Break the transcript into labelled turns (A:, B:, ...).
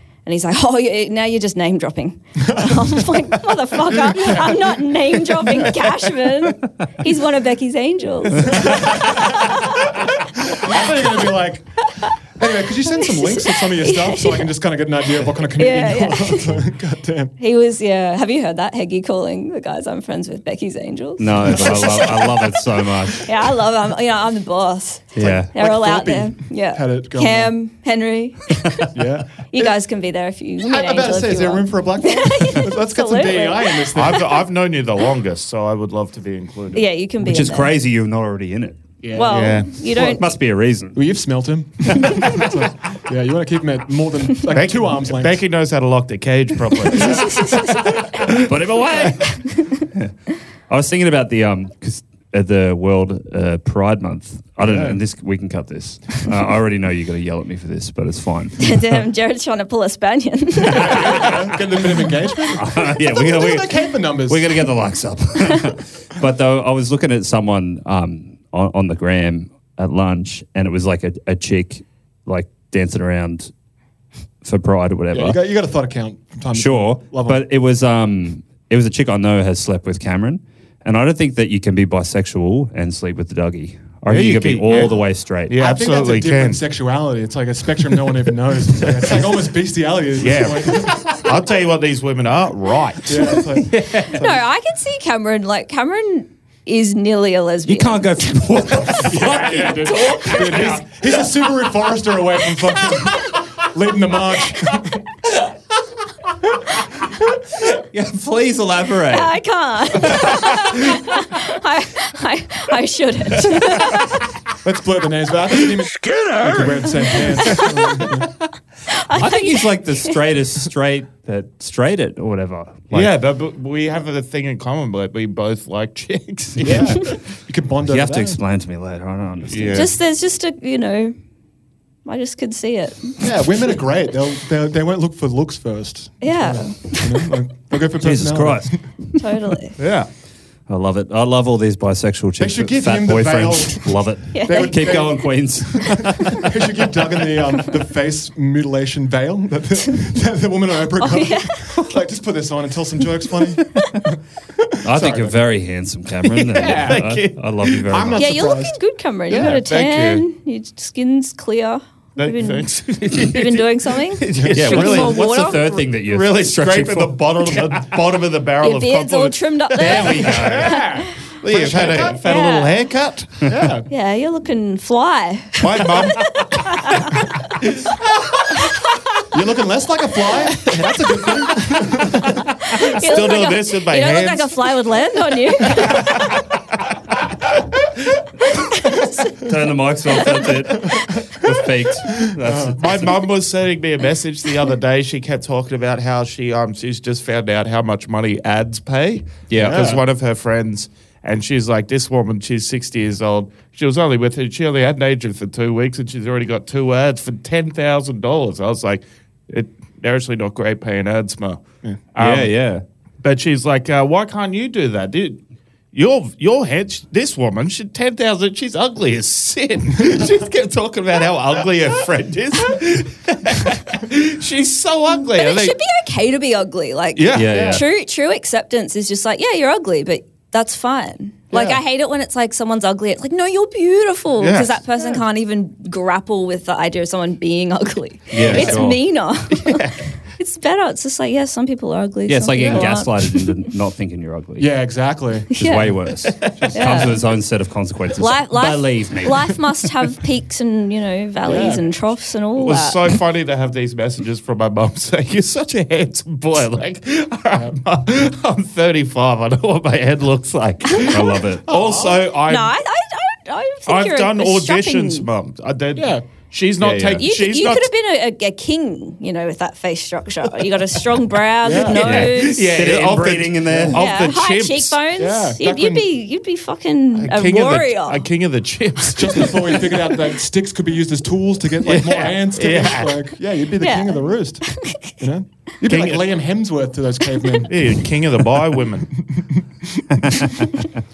A: And he's like, oh, you, now you're just name dropping. I'm like, motherfucker, I'm not name dropping Cashman. He's one of Becky's angels.
B: I thought you were going to be like, anyway, could you send some links to some of your stuff so I can just kind of get an idea of what kind of comedian
A: Yeah,
B: you are? God damn.
A: He was, yeah. Have you heard that? Heggy calling the guys I'm friends with Becky's angels.
C: No, but I love, I love it so much.
A: Yeah, I love him. You know, I'm the boss.
C: Yeah.
A: They're
B: Like
A: all out
B: Thorpe
A: there. Yeah.
B: had it going
A: Cam, Henry.
B: Yeah.
A: You guys can be there if you.
B: I'm about to say, is there room for a black man? Let's, let's get some
A: Absolutely.
B: DEI in this thing.
D: I've, I've known you the longest, so I would love to be included.
A: Yeah, you can be.
C: Which
A: in
C: is
A: there.
C: crazy you're not already in it.
A: Well,
D: Yeah.
A: you
C: Well,
A: don't.
C: it must be a reason.
B: Well, you've smelt him. yeah, you want to keep him at more than like
D: Becky-
B: two arms length.
D: Becky knows how to lock the cage properly.
C: Put him away. I was thinking about the um 'cause at the World uh, Pride Month. I don't know.
B: Yeah.
C: And this we can cut this. Uh, I already know you're going to yell at me for this, but it's fine.
A: Damn, Jared's trying to pull a Spaniard.
B: Get a little bit of engagement.
C: Uh, yeah, we're
B: Look
C: going
B: at the caper numbers.
C: to get the likes up. but though I was looking at someone um, on, on the gram at lunch, and it was like a, a chick like dancing around for Pride or whatever.
B: Yeah, you, got, you got a thought account from time
C: sure,
B: to time. Love 'em.
C: but it was um, it was a chick I know has slept with Cameron, and I don't think that you can be bisexual and sleep with the Dougie. I think
D: you
C: you can be
D: can,
C: all
D: yeah.
C: the way straight.
D: Yeah,
B: I think that's a
D: absolutely
B: different
D: can.
B: sexuality. It's like a spectrum no one even knows. It's like, it's like almost bestiality. It's
D: Yeah.
B: like-
D: I'll tell you what, these women are right.
B: yeah, it's like-
A: no, I can see Cameron. Like Cameron is nearly a lesbian.
C: You can't go. From, what the fuck?
B: yeah, dude. Dude, he's, he's a Subaru Forester away from fucking leading the march.
C: Yeah, please elaborate.
A: I can't. I, I, I shouldn't.
B: Let's blur the names, but I think even Skinner. We could wear the same pants.
C: I think he's like the straightest straight that straight it or whatever. Like,
D: yeah, but, but we have a thing in common, but we both like chicks.
B: yeah, you could bond.
C: You
B: over
C: have to
B: that.
C: explain to me later. I don't understand.
A: Just there's just a you know, I just could see it.
B: Yeah, women are great. They'll, they'll they won't look for looks first.
A: Yeah,
B: You know? like, they'll go for
C: Jesus
B: personality.
C: Christ.
A: totally.
D: yeah.
C: I love it. I love all these bisexual chicks.
B: should
C: with
B: give
C: fat
B: him the
C: boyfriends. Love it.
A: Yeah.
B: They would-
C: Keep
B: they-
C: going, Queens.
B: They should give Duggan the um, the face mutilation veil that the, that the woman on Oprah
A: Oh,
B: got. like, just put this on and tell some jokes funny.
C: I think you're very handsome, Cameron. yeah,
D: thank you.
C: I, I love you very
B: I'm not
C: much.
A: Yeah,
B: surprised.
A: you're looking good, Cameron. you you
B: Yeah,
A: got a
D: thank you.
A: tan. Your skin's clear.
D: No,
A: You've been,
D: thanks.
A: you've been doing something.
C: yeah,
A: Drinking
C: really,
A: more
C: what's the
A: water?
C: third thing that you're
D: really
C: stretching
D: scraping the
C: for?
D: bottom of the bottom of the barrel
A: Your
D: of
A: beard's all
D: compliments.
A: trimmed up there.
D: Lee, You've had, a, had a
A: Yeah.
D: little haircut.
B: Yeah.
A: yeah, you're looking fly.
D: My mum,
B: You're looking less like a fly. That's a good thing.
A: Still
D: doing this with my
A: You don't look
D: hands?
A: like a fly would land on you.
C: Turn the mics off. That's it. the faked. That's it.
D: My mum was sending me a message the other day. She kept talking about how she um she's just found out how much money ads pay.
C: Yeah.
D: because
C: Yeah.
D: one of her friends, and she's like, this woman, she's sixty years old. She was only with her. She only had an agent for two weeks, and she's already got two ads for ten thousand dollars. I was like, it, they're actually not great paying ads, ma. Um,
C: yeah, yeah.
D: But she's like, uh, why can't you do that, dude? Your your head, sh- this woman, she ten thousand. She's ugly as sin. she's kept talking about how ugly her friend is. she's so ugly.
A: But
D: I
A: it
D: think-
A: should be okay to be ugly. Like,
D: Yeah.
C: Yeah, yeah.
A: True, true acceptance is just like, yeah, you're ugly, but that's fine. Like, I hate it when it's like someone's ugly. It's like, no, you're beautiful
D: Yeah.
A: because that person can't even grapple with the idea of someone being ugly.
C: Yeah,
A: it's
C: sure.
A: meaner. It's better. It's just like, yeah, some people are ugly.
C: Yeah, it's
A: some
C: like getting
A: people aren't.
C: gaslighted into not thinking you're ugly.
B: Yeah, exactly.
C: Which is
A: Yeah.
C: way worse. Comes with its own set of consequences.
A: Life, life,
C: Believe me.
A: life must have peaks and you know valleys
D: Yeah.
A: and troughs and all
D: It was
A: that.
D: so funny to have these messages from my mum saying, You're such a handsome boy. Like, all right, Ma, I'm 35. I know what my head looks like.
C: I love it.
D: also, I'm,
A: no, I, I, I, don't- I don't think you're
D: I've
A: a-
D: done
A: a
D: auditions,
A: strapping-
D: mum. I did.
B: Yeah.
D: She's not
C: Yeah, yeah.
D: taking.
A: You,
D: she's
A: you
D: not
A: could have been a, a, a king, you know, with that face structure. You got a strong brow, good nose.
D: Yeah,
C: Bit of
D: of the-
C: inbreeding in there.
D: of
A: Yeah,
D: the
A: high
D: chimps.
A: cheekbones.
B: Yeah,
A: you'd,
B: back
A: you'd
B: when-
A: be you'd be fucking a,
D: king
A: warrior.
D: Of the, a king of the chips.
B: Just before we figured out that sticks could be used as tools to get like more hands to
D: yeah.
B: yeah. like yeah, you'd be the
A: Yeah.
B: king of the roost. You know? You'd be like
D: King of-
B: Liam Hemsworth to those cavemen.
D: yeah, you're king of the bi women.